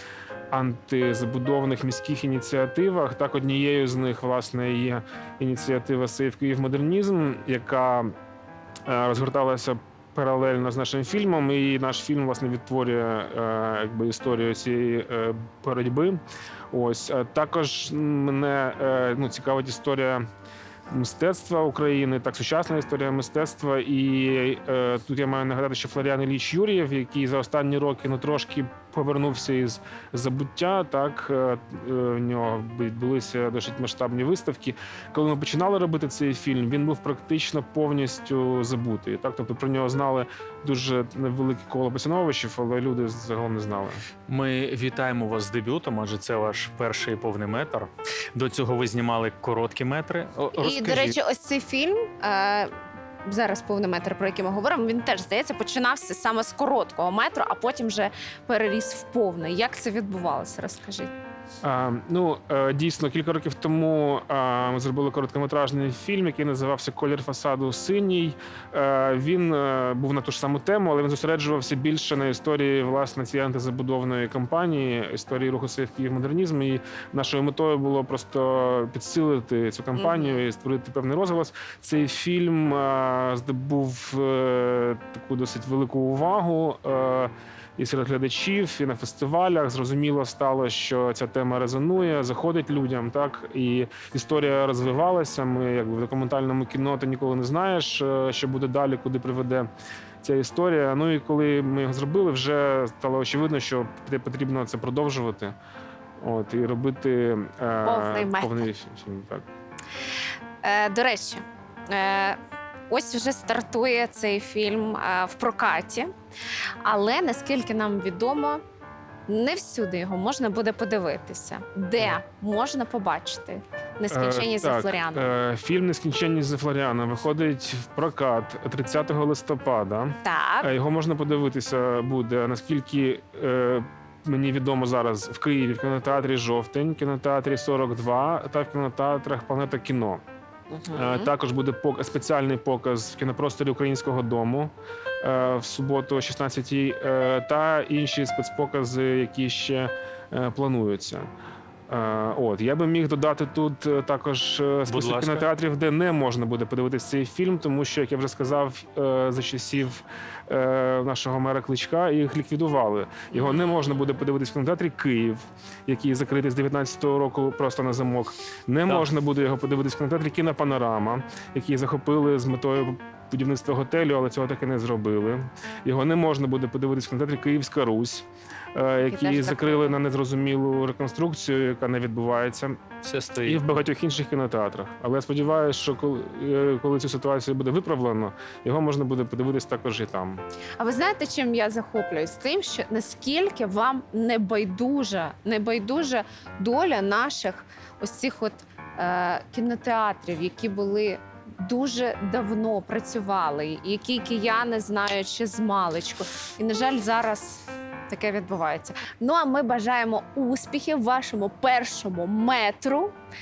Антизабудовних міських ініціативах так однією з них власне є ініціатива Сейв Київ Модернізм, яка е, розгорталася паралельно з нашим фільмом. І наш фільм власне відтворює е, якби історію цієї е, боротьби. Ось Е, також мене ну, цікавить історія мистецтва України, так сучасна історія мистецтва. І е, тут я маю нагадати, що Флоріан Ілліч Юрієв, який за останні роки ну трошки повернувся із забуття. Так е, е, в нього відбулися досить масштабні виставки. Коли ми починали робити цей фільм, він був практично повністю забутий. Так, тобто про нього знали дуже невелике коло поціновувачів, але люди загалом не знали. Ми вітаємо вас з дебютом, адже це ваш перший повний метр. До цього ви знімали короткі метри. О, І, до речі, ось цей фільм. Е- Зараз повний метр, про який ми говоримо, він теж здається починався саме з короткого метру, а потім вже переріс в повний. Як це відбувалося? Розкажіть. А, ну е, дійсно, кілька років тому а, ми зробили короткометражний фільм, який називався Колір фасаду синій. Е, Він е, був на ту ж саму тему, але він зосереджувався більше на історії власне цієї антизабудовної кампанії, історії руху «Сейв Київ модернізм. І нашою метою було просто підсилити цю кампанію і створити певний розголос. Цей фільм здобув таку досить велику увагу. Е, і серед глядачів, і на фестивалях зрозуміло стало, що ця тема резонує, заходить людям. Так і історія розвивалася. Ми якби в документальному кіно ти ніколи не знаєш, е, що буде далі, куди приведе ця історія. Ну і коли ми його зробили, вже стало очевидно, що потрібно це продовжувати. От і робити е, Повний метр. повний фільм. Так. Е, до речі, е, ось вже стартує цей фільм е, в прокаті, але наскільки нам відомо, не всюди його можна буде подивитися. Де можна побачити нескінченні Е, за так, Флоріаном? Е, фільм Нескінченність за Флоріана виходить в прокат 30 листопада. Так, Його можна подивитися буде, наскільки мені відомо зараз в Києві в кінотеатрі Жовтень, кінотеатрі 42 та в кінотеатрах Планета кіно. Е, Також буде пок- спеціальний показ в кінопросторі Українського дому е, в суботу, о 16-й, е, та інші спецпокази, які ще е, плануються. Е, От я би міг додати тут е, також е, список кінотеатрів, де не можна буде подивитися цей фільм, тому що, як я вже сказав, за часів нашого мера Кличка їх ліквідували. Його не можна буде подивитись в кінотеатрі Київ, який закритий з 19-го року просто на замок. Не Так. можна буде його подивитись в кінотеатрі Кінопанорама, який захопили з метою будівництва готелю, але цього таки не зробили. Його не можна буде подивитись в кінотеатрі Київська Русь, е, закрили закрили. на незрозумілу реконструкцію, яка не відбувається, Все стоїть. і в багатьох інших кінотеатрах. Але я сподіваюся, що коли, е, коли цю ситуацію буде виправлено, його можна буде подивитись також і там. А ви знаєте, чим я захоплююсь? Тим, що наскільки вам не байдужа, не байдужа доля наших ось цих от е, кінотеатрів, які були. Дуже давно працювали, які кияни знають ще з маличку. І, на жаль, зараз таке відбувається. Ну а ми бажаємо успіхів вашому першому метру